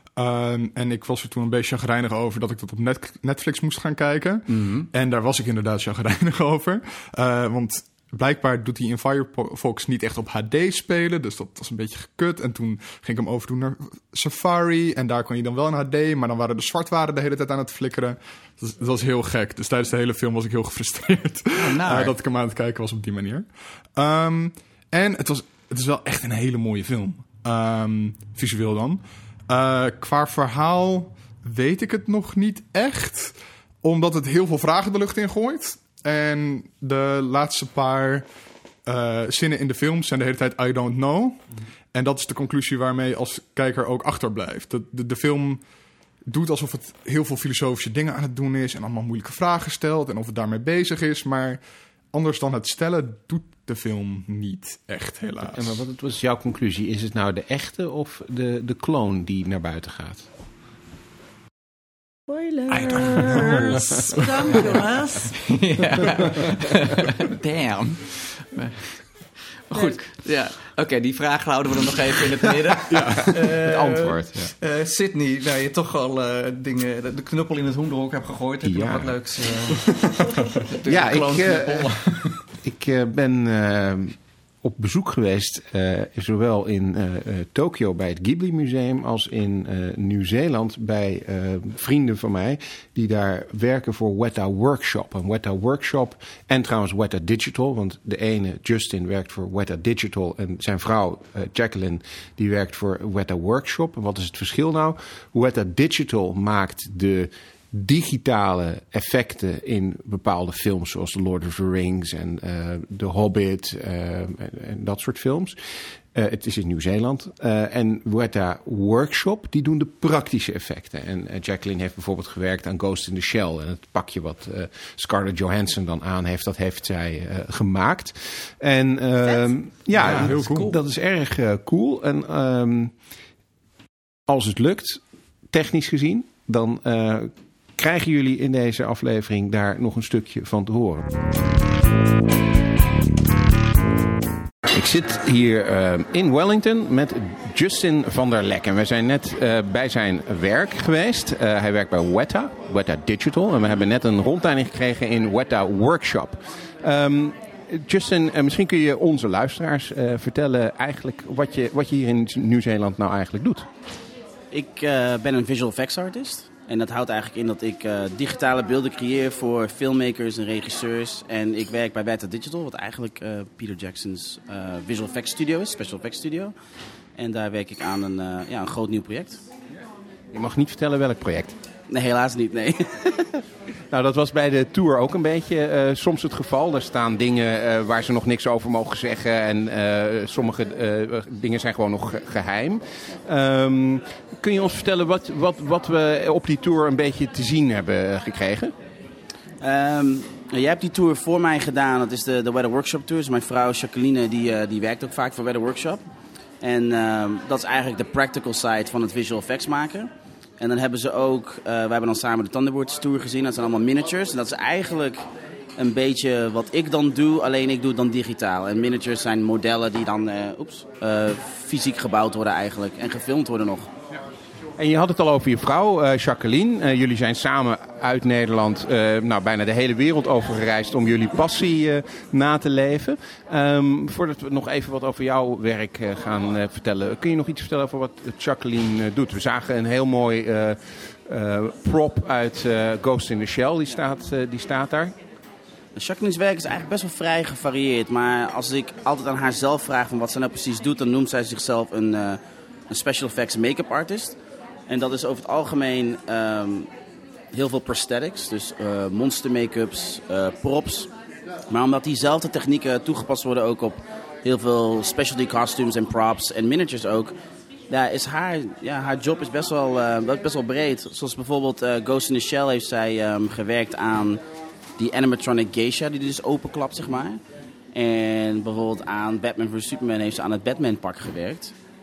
Ehm, en ik was er toen een beetje chagrijnig over dat ik dat op Net- Netflix moest gaan kijken. En daar was ik inderdaad chagrijnig over. Eh, want blijkbaar doet hij in Firefox niet echt op HD spelen. Dus dat was een beetje gekut. En toen ging ik hem overdoen naar Safari. En daar kon je dan wel in HD. Maar dan waren de zwartwaren de hele tijd aan het flikkeren. Dat, was- dat was heel gek. Dus tijdens de hele film was ik heel gefrustreerd. Eh, dat ik hem aan het kijken was op die manier. Ehm, en het, was, het is wel echt een hele mooie film. Ehm, visueel dan. Eh, qua verhaal weet ik het nog niet echt. Omdat het heel veel vragen de lucht in gooit. En de laatste paar eh, zinnen in de film zijn de hele tijd I don't know. En dat is de conclusie waarmee als kijker ook achterblijft. De, de, de film doet alsof het heel veel filosofische dingen aan het doen is... en allemaal moeilijke vragen stelt en of het daarmee bezig is. Maar anders dan het stellen doet de film niet echt, helaas. En maar wat was jouw conclusie? Is het nou de echte of de, de clone die naar buiten gaat? Spoilers. Bedankt, jongens. Damn. Maar goed, ja. Oké, die vraag houden we dan nog even in het midden. Het antwoord. Ja. Eh, Sydney, nou je toch al eh, dingen, de, de knuppel in het hoenderhok hebt gegooid. Heb je Ja. nog wat leuks? eh, Ja, ik, eh, Ik eh, ben eh, op bezoek geweest, eh, zowel in eh, Tokio bij het Ghibli Museum als in Nieuw-Zeeland bij vrienden van mij die daar werken voor Weta Workshop. Een Weta Workshop en trouwens Weta Digital, want de ene, Justin, werkt voor Weta Digital en zijn vrouw, Jacqueline, die werkt voor Weta Workshop. En wat is het verschil nou? Weta Digital maakt de digitale effecten in bepaalde films, zoals The Lord of the Rings en eh The Hobbit eh, en, en dat soort films. Eh, het is in Nieuw-Zeeland. En Weta Workshop, die doen de praktische effecten. En Jacqueline heeft bijvoorbeeld gewerkt aan Ghost in the Shell. En het pakje wat Scarlett Johansson dan aan heeft, dat heeft zij gemaakt. En ehm, ja, Ja, heel cool. dat is erg cool. En ehm, als het lukt, technisch gezien, dan krijgen jullie in deze aflevering daar nog een stukje van te horen. Ik zit hier eh, in Wellington met Justin van der Lek. En we zijn net eh, bij zijn werk geweest. Eh, hij werkt bij Weta, Weta Digital. En we hebben net een rondleiding gekregen in Weta Workshop. Ehm, Justin, misschien kun je onze luisteraars eh, vertellen eigenlijk wat je, wat je hier in Nieuw-Zeeland nou eigenlijk doet. Ik eh, ben een visual effects artist. En dat houdt eigenlijk in dat ik eh, digitale beelden creëer voor filmmakers en regisseurs. En ik werk bij Beta Digital, wat eigenlijk eh, Peter Jackson's eh, visual effects studio is, special effects studio. En daar werk ik aan een, ja, een groot nieuw project. Je mag niet vertellen welk project. Nee, helaas niet, nee. Nou, dat was bij de tour ook een beetje eh, soms het geval. Er staan dingen eh, waar ze nog niks over mogen zeggen. En eh, sommige dingen zijn gewoon nog ge- geheim. Ehm, kun je ons vertellen wat, wat, wat we op die tour een beetje te zien hebben gekregen? Ehm, jij hebt die tour voor mij gedaan. Dat is de, de Weather Workshop Tour. Dus mijn vrouw Jacqueline die, die werkt ook vaak voor Weather Workshop. En ehm, dat is eigenlijk de practical side van het visual effects maken. En dan hebben ze ook, eh, we hebben dan samen de Thunderbirds Tour gezien. Dat zijn allemaal miniatures. En dat is eigenlijk een beetje wat ik dan doe, alleen ik doe het dan digitaal. En miniatures zijn modellen die dan eh, oeps, eh, fysiek gebouwd worden eigenlijk. En gefilmd worden nog. En je had het al over je vrouw, eh, Jacqueline. Eh, jullie zijn samen uit Nederland eh, nou, bijna de hele wereld over gereisd om jullie passie na te leven. Ehm, voordat we nog even wat over jouw werk gaan vertellen, kun je nog iets vertellen over wat Jacqueline doet? We zagen een heel mooi prop uit Ghost in the Shell, die staat, die staat daar. Jacqueline's werk is eigenlijk best wel vrij gevarieerd. Maar als ik altijd aan haar zelf vraag van wat ze nou precies doet, dan noemt zij zichzelf een, een special effects make-up artist. En dat is over het algemeen ehm, heel veel prosthetics. Dus eh, monster make-ups, eh, props. Maar omdat diezelfde technieken toegepast worden ook op heel veel specialty costumes en props en miniatures ook. Ja, is haar, ja, haar job is best wel, eh, best wel breed. Zoals bijvoorbeeld Ghost in the Shell heeft zij ehm, gewerkt aan die animatronic geisha die dus openklapt, zeg maar. En bijvoorbeeld aan Batman vs. Superman heeft ze aan het Batman pak gewerkt.